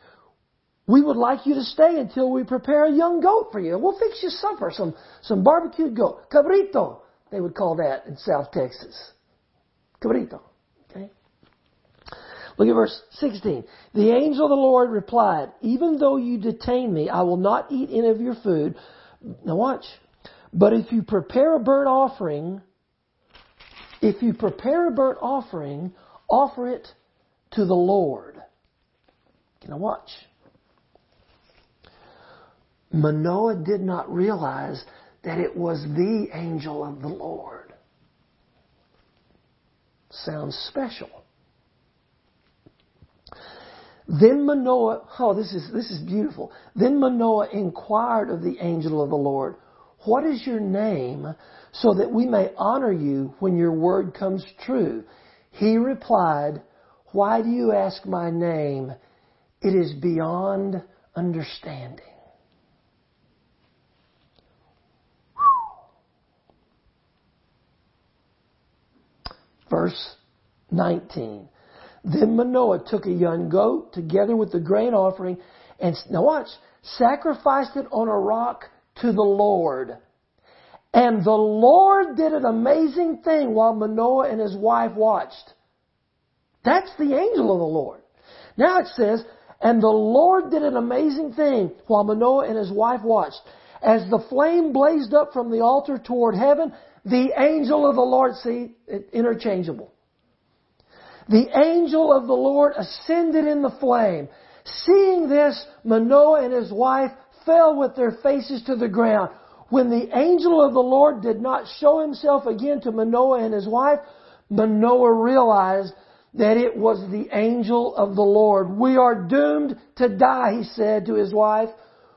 we would like you to stay until we prepare a young goat for you. We'll fix you supper, some, some barbecued goat. Cabrito, they would call that in South Texas. Cabrito. Okay? Look at verse 16. The angel of the Lord replied, Even though you detain me, I will not eat any of your food. Now watch. But if you prepare a burnt offering, if you prepare a burnt offering, offer it to the Lord. Now watch. Manoah did not realize that it was the angel of the Lord. Sounds special. Then Manoah, oh, this is, this is beautiful. Then Manoah inquired of the angel of the Lord, What is your name so that we may honor you when your word comes true? He replied, Why do you ask my name? It is beyond understanding. Verse 19. Then Manoah took a young goat together with the grain offering and, now watch, sacrificed it on a rock to the Lord. And the Lord did an amazing thing while Manoah and his wife watched. That's the angel of the Lord. Now it says, and the Lord did an amazing thing while Manoah and his wife watched. As the flame blazed up from the altar toward heaven, the angel of the Lord, see, interchangeable. The angel of the Lord ascended in the flame. Seeing this, Manoah and his wife fell with their faces to the ground. When the angel of the Lord did not show himself again to Manoah and his wife, Manoah realized that it was the angel of the Lord. We are doomed to die, he said to his wife.